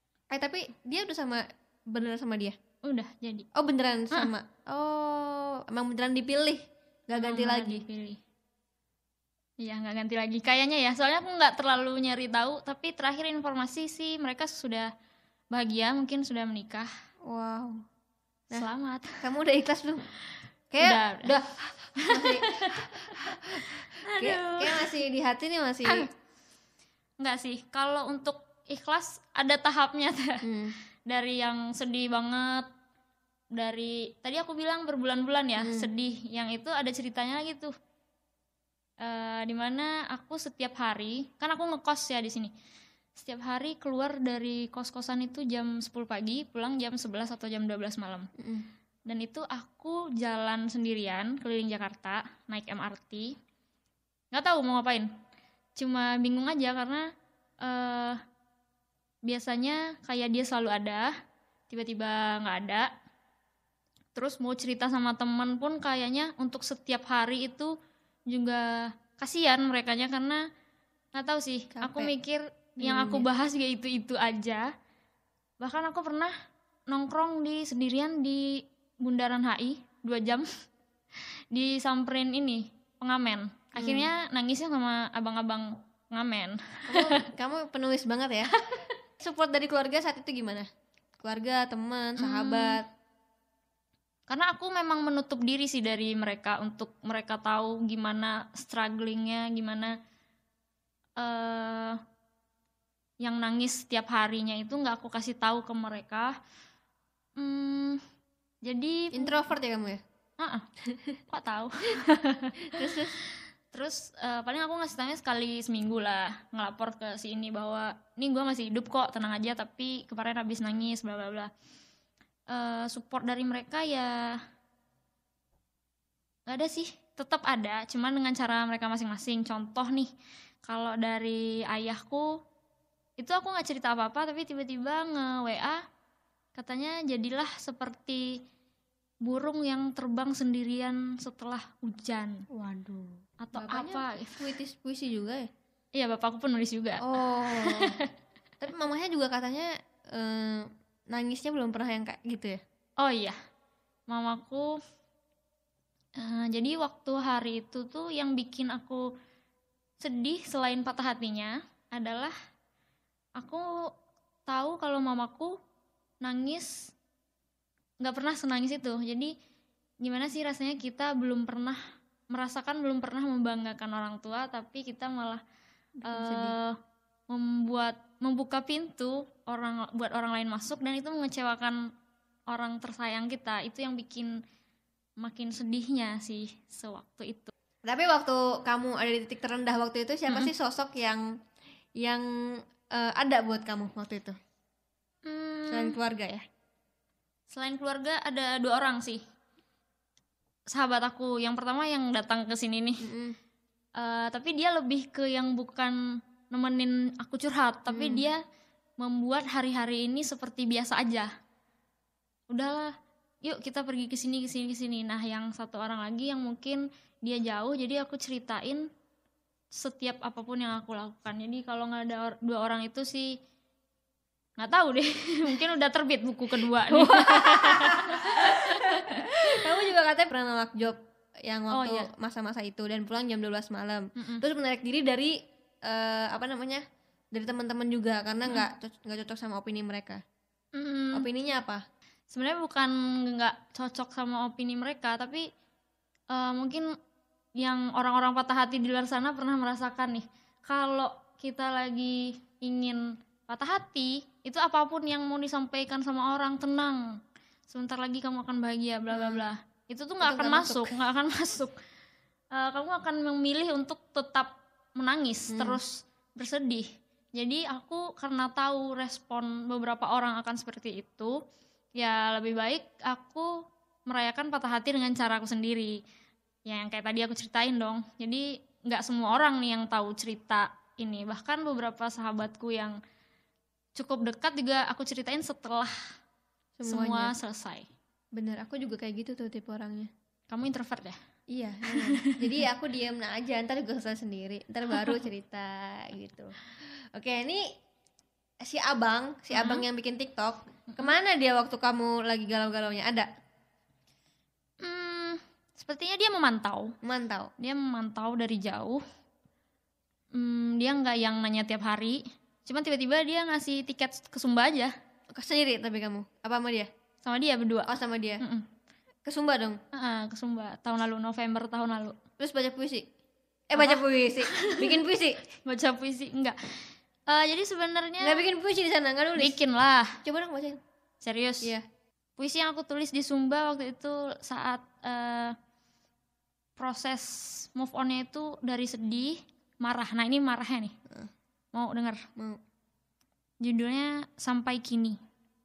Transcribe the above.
Eh, tapi dia udah sama beneran sama dia. Udah jadi. Oh, beneran sama. Oh, emang beneran dipilih. Gak ganti Emang lagi. dipilih. Iya nggak ganti lagi kayaknya ya soalnya aku nggak terlalu nyari tahu tapi terakhir informasi sih mereka sudah bahagia mungkin sudah menikah Wow. Nah. selamat Kamu udah ikhlas belum? Kayak Udah, udah. masih kayak, kayak masih di hati nih masih. nggak sih kalau untuk ikhlas ada tahapnya Hmm. dari yang sedih banget dari tadi aku bilang berbulan-bulan ya Hmm. sedih. Yang itu ada ceritanya lagi tuh. Eh di mana aku setiap hari kan aku ngekos ya di sini. Setiap hari keluar dari kos-kosan itu jam 10 pagi pulang jam 11 atau jam 12 malam. Mm-mm. dan itu aku jalan sendirian keliling Jakarta naik MRT nggak tahu mau ngapain. Cuma bingung aja karena eh biasanya kayak dia selalu ada tiba-tiba nggak ada terus mau cerita sama teman pun kayaknya untuk setiap hari itu juga kasihan merekanya karena nggak tahu sih aku Capek mikir yang aku bahas ya itu itu aja bahkan aku pernah nongkrong di sendirian di bundaran HI dua jam disamperin ini pengamen akhirnya nangisnya sama abang-abang pengamen Kamu kamu penulis banget ya. Support dari keluarga saat itu gimana? Keluarga, teman, sahabat. Karena aku memang menutup diri sih dari mereka untuk mereka tahu gimana strugglingnya gimana eh yang nangis setiap harinya itu nggak aku kasih tahu ke mereka hmm, jadi Introvert ya kamu ya? ah, ah. kok tahu Terus terus terus eh, paling aku ngasih tanya sekali seminggu lah ngelapor ke si ini bahwa ini gue masih hidup kok tenang aja tapi kemarin habis nangis bla bla bla Eh, support dari mereka ya nggak ada sih tetap ada cuman dengan cara mereka masing-masing contoh nih kalau dari ayahku itu aku nggak cerita apa-apa tapi tiba-tiba nge WA katanya jadilah seperti burung yang terbang sendirian setelah hujan waduh. atau Bapaknya apa Puitis puisi juga ya? iya bapakku penulis juga Oh. Tapi mamanya juga katanya eh, nangisnya belum pernah yang kayak gitu ya? oh iya mamaku eh, jadi waktu hari itu tuh yang bikin aku sedih selain patah hatinya adalah aku tahu kalau mamaku nangis nggak pernah senangis itu jadi gimana sih rasanya kita belum pernah merasakan belum pernah membanggakan orang tua tapi kita malah Bikin sedih. eh membuat membuka pintu orang buat orang lain masuk dan itu mengecewakan orang tersayang kita itu yang bikin makin sedihnya sih sewaktu itu Tapi waktu kamu ada di titik terendah waktu itu siapa sih sosok yang yang eh, ada buat kamu waktu itu? Hmm, Selain keluarga ya? selain keluarga ada dua orang sih sahabat aku yang pertama yang datang ke sini nih Mm-mm. Eh, tapi dia lebih ke yang bukan nemenin aku curhat tapi Hmm. dia membuat hari-hari ini seperti biasa aja udahlah yuk kita pergi ke sini ke sini ke sini nah yang satu orang lagi yang mungkin dia jauh jadi aku ceritain setiap apa pun yang aku lakukan jadi kalau nggak ada or- dua orang itu sih nggak tahu deh mungkin udah terbit buku kedua nih Kamu juga katanya pernah nolak job yang Oh, waktu iya. masa-masa itu dan pulang jam 12 malam. Mm-mm. Terus menarik diri dari eh, apa namanya? Dari teman-teman juga karena nggak co- nggak cocok sama opini mereka. Mm-mm. Opininya apa? sebenarnya bukan nggak cocok sama opini mereka tapi eh, mungkin yang orang-orang patah hati di luar sana pernah merasakan nih kalau kita lagi ingin patah hati itu apa pun yang mau disampaikan sama orang tenang sebentar lagi kamu akan bahagia bla bla bla itu tuh nggak akan masuk nggak akan masuk Eh, kamu akan memilih untuk tetap menangis Hmm. terus bersedih jadi aku karena tahu respon beberapa orang akan seperti itu ya lebih baik aku merayakan patah hati dengan cara aku sendiri ya yang kayak tadi aku ceritain dong jadi nggak semua orang nih yang tahu cerita ini bahkan beberapa sahabatku yang cukup dekat juga aku ceritain setelah semua Semuanya. selesai Bener, aku juga kayak gitu tuh tipe orangnya. kamu introvert ya Iya. memang. Jadi aku diam aja, ntar juga selesai sendiri, ntar baru cerita gitu. Oke, ini si abang, si abang yang bikin TikTok, ke mana dia waktu kamu lagi galau-galaunya? Ada? hmm, sepertinya dia memantau Mantau. dia memantau dari jauh Hmm, dia nggak yang nanya tiap hari cuman tiba-tiba dia ngasih tiket ke Sumba aja sendiri tapi kamu? Apa sama dia? sama dia berdua Oh sama dia. Mm-mm. Ke Sumba dong. Ah, ke Sumba. Tahun lalu November tahun lalu. Terus baca puisi. Eh baca puisi, bikin puisi. baca puisi enggak. Eh, jadi sebenarnya Nggak bikin puisi di sana, nggak nulis. bikin lah. Coba dong bacain. serius? Iya. puisi yang aku tulis di Sumba waktu itu saat eh, proses move onnya itu dari sedih marah. Nah ini marahnya nih. Mau denger? Mau. judulnya sampai kini.